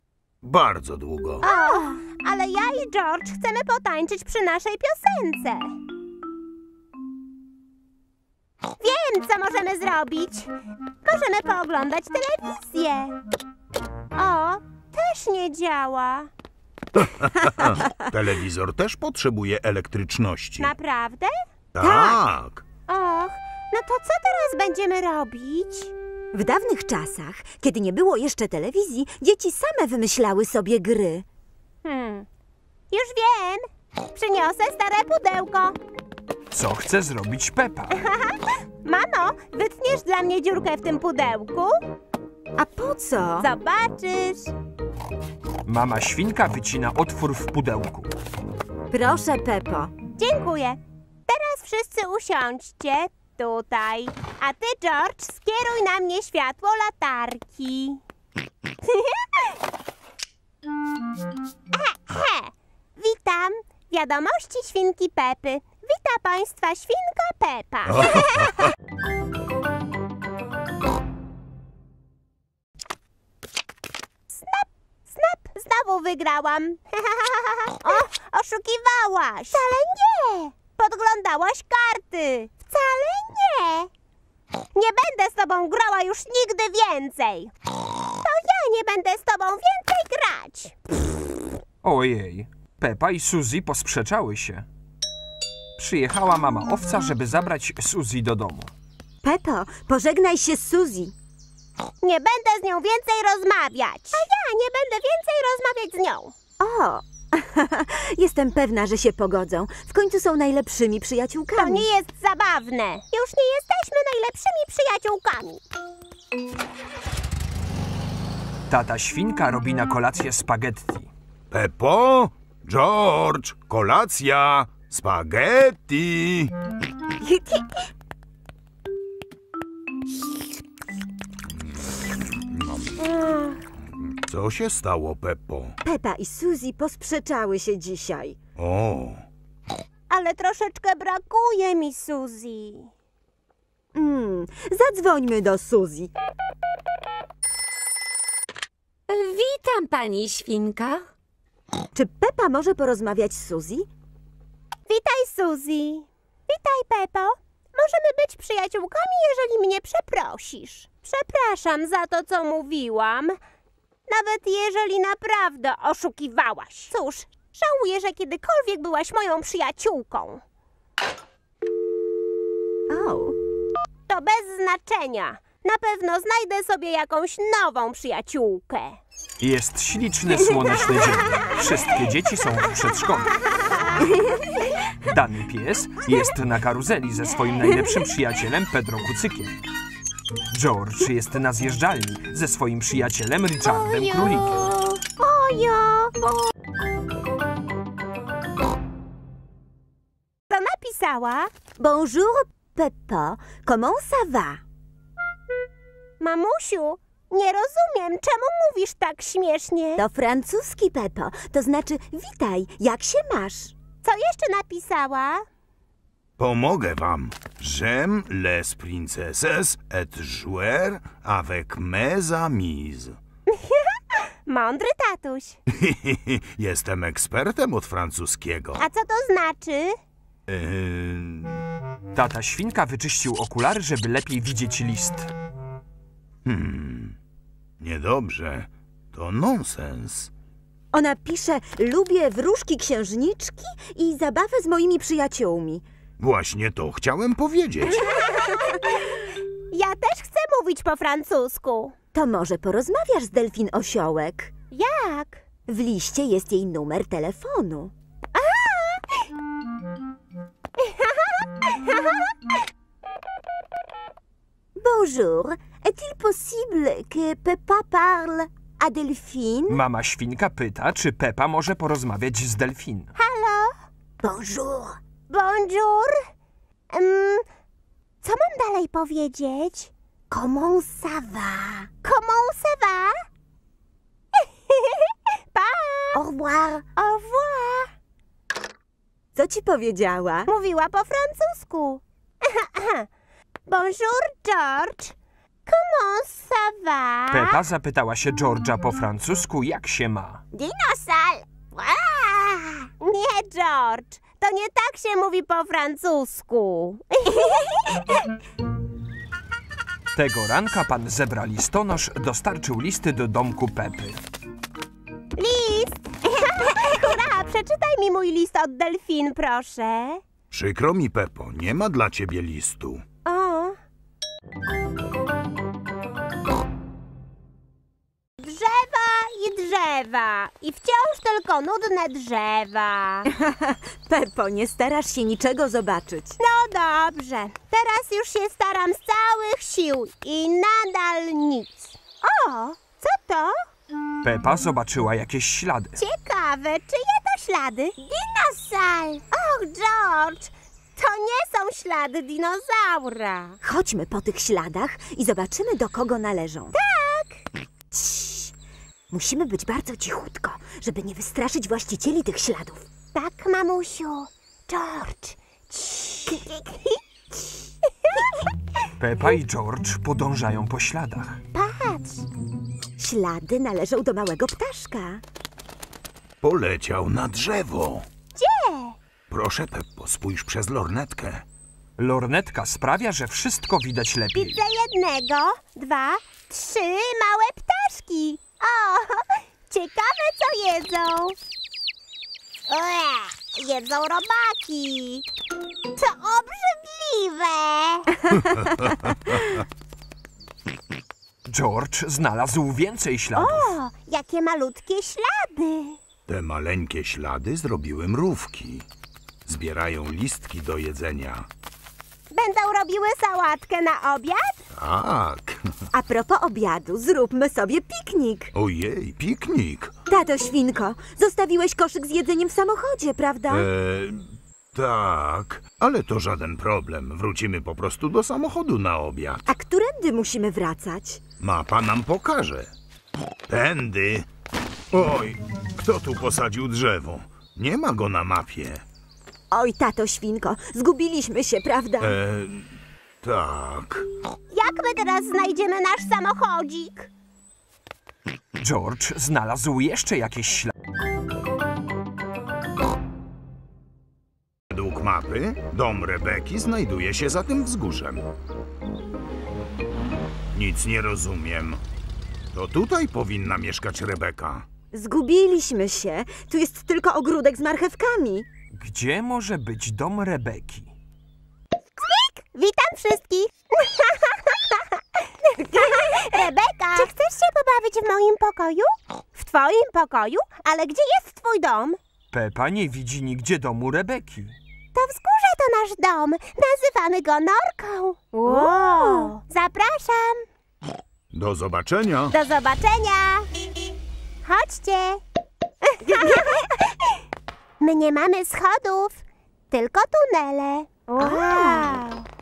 bardzo długo. O, ale ja i George chcemy potańczyć przy naszej piosence. Wiem, co możemy zrobić. Możemy pooglądać telewizję. O, też nie działa. Telewizor też potrzebuje elektryczności. Naprawdę? Tak. Och, no to co teraz będziemy robić? W dawnych czasach, kiedy nie było jeszcze telewizji, dzieci same wymyślały sobie gry. Hmm, już wiem. Przyniosę stare pudełko. Co chce zrobić Pepa? Mamo, wytniesz dla mnie dziurkę w tym pudełku? A po co? Zobaczysz. Mama świnka wycina otwór w pudełku. Proszę, Pepo. Dziękuję. Teraz wszyscy usiądźcie tutaj. A ty, George, skieruj na mnie światło latarki. He, Witam. Wiadomości świnki Pepy. Wita Państwa świnka Pepa. Snap, snap, znowu wygrałam. o, oszukiwałaś. Wcale nie. Podglądałaś karty. Wcale nie. Nie będę z tobą grała już nigdy więcej. To ja nie będę z tobą więcej grać. Ojej, Pepa i Suzy posprzeczały się. Przyjechała mama owca, żeby zabrać Suzy do domu. Pepo, pożegnaj się z Suzy. Nie będę z nią więcej rozmawiać. A ja nie będę więcej rozmawiać z nią. O, jestem pewna, że się pogodzą. W końcu są najlepszymi To przyjaciółkami. nie jest zabawne. Już nie jesteśmy najlepszymi przyjaciółkami. Tata świnka robi na kolację spaghetti. Peppo? George, kolacja, spaghetti. Co się stało, Peppo? Pepa i Suzy posprzeczały się dzisiaj. O, Ale troszeczkę brakuje mi Suzy. Mm, zadzwońmy do Suzy. Witam, pani świnka. Czy Pepa może porozmawiać z Suzy? Witaj, Suzy. Witaj, Pepo. Możemy być przyjaciółkami, jeżeli mnie przeprosisz. Przepraszam za to, co mówiłam. Nawet jeżeli naprawdę oszukiwałaś. Cóż, żałuję, że kiedykolwiek byłaś moją przyjaciółką. O, To bez znaczenia. Na pewno znajdę sobie jakąś nową przyjaciółkę. Jest śliczny, słoneczny dzień. Wszystkie dzieci są w przedszkolu. Dany pies jest na karuzeli ze swoim najlepszym przyjacielem Pedro Kucykiem. George jest na zjeżdżalni ze swoim przyjacielem Richardem Królikiem. Ojo! To napisała? bonjour Peppa, comment ça va? Mamusiu, nie rozumiem, czemu mówisz tak śmiesznie? To francuski Peppo, to znaczy witaj, jak się masz? Co jeszcze napisała? pomogę wam. J'aime les princesses et jouer avec mes amis. Mądry tatuś. Jestem ekspertem od francuskiego. A co to znaczy? Yy, Tata świnka wyczyścił okulary, żeby lepiej widzieć list. hmm, niedobrze. To nonsens. Ona pisze, lubię wróżki księżniczki i zabawę z moimi przyjaciółmi. Właśnie to chciałem powiedzieć. Ja też chcę mówić po francusku. To może porozmawiasz z Delfin Osiołek? Jak? W liście jest jej numer telefonu. Bonjour, est-il possible que Peppa parle à Delphine? Mama świnka pyta, czy Pepa może porozmawiać z Delfin. Bonjour. Bonjour. Um, co mam dalej powiedzieć? Comment ça va? Comment ça va? pa! Au revoir. Au revoir. Co ci powiedziała? Mówiła po francusku. Bonjour, George. Comment ça va? Pepa zapytała się George'a po francusku, jak się ma. Dinosal. Nie, George. To nie tak się mówi po francusku. Tego ranka pan zebra listonosz dostarczył listy do domku Pepy. List. Hurra, przeczytaj mi mój list od Delfin, proszę. Przykro mi, Pepo, nie ma dla ciebie listu. O. drzewa. I wciąż tylko nudne drzewa. Peppo, nie starasz się niczego zobaczyć. No dobrze. Teraz już się staram z całych sił i nadal nic. O, co to? Pepa zobaczyła jakieś ślady. Ciekawe, czyje to ślady? Dinosal. Och, George, to nie są ślady dinozaura. Chodźmy po tych śladach i zobaczymy, do kogo należą. Tak! Cii. Musimy być bardzo cichutko, żeby nie wystraszyć właścicieli tych śladów. Tak, mamusiu. George. Pepa i George podążają po śladach. Patrz. Ślady należą do małego ptaszka. Poleciał na drzewo. Gdzie? Proszę, Peppo, spójrz przez lornetkę. Lornetka sprawia, że wszystko widać lepiej. Widzę jednego, dwa, trzy małe ptaszki. O, ciekawe co jedzą. Ue, jedzą robaki. To obrzydliwe. George znalazł więcej śladów. O, jakie malutkie ślady. Te maleńkie ślady zrobiły mrówki. Zbierają listki do jedzenia. Będą robiły sałatkę na obiad? Tak. A propos obiadu, zróbmy sobie piknik. Ojej, piknik. Tato Świnko, zostawiłeś koszyk z jedzeniem w samochodzie, prawda? E, tak, ale to żaden problem. Wrócimy po prostu do samochodu na obiad. A którędy musimy wracać? Mapa nam pokaże. Tędy. Oj, kto tu posadził drzewo? Nie ma go na mapie. Oj, tato Świnko, zgubiliśmy się, prawda? E, tak. Jak my teraz znajdziemy nasz samochodzik? George znalazł jeszcze jakieś ślady. Według mapy dom Rebeki znajduje się za tym wzgórzem. Nic nie rozumiem. To tutaj powinna mieszkać Rebeka. Zgubiliśmy się. Tu jest tylko ogródek z marchewkami. Gdzie może być dom Rebeki? Witam wszystkich! Rebeka! Czy chcesz się pobawić w moim pokoju? W twoim pokoju? Ale gdzie jest twój dom? Pepa nie widzi nigdzie domu Rebeki. To wzgórze to nasz dom. Nazywamy go Norką. Wow. Zapraszam. Do zobaczenia. Do zobaczenia. Chodźcie. My nie mamy schodów, tylko tunele. Wow.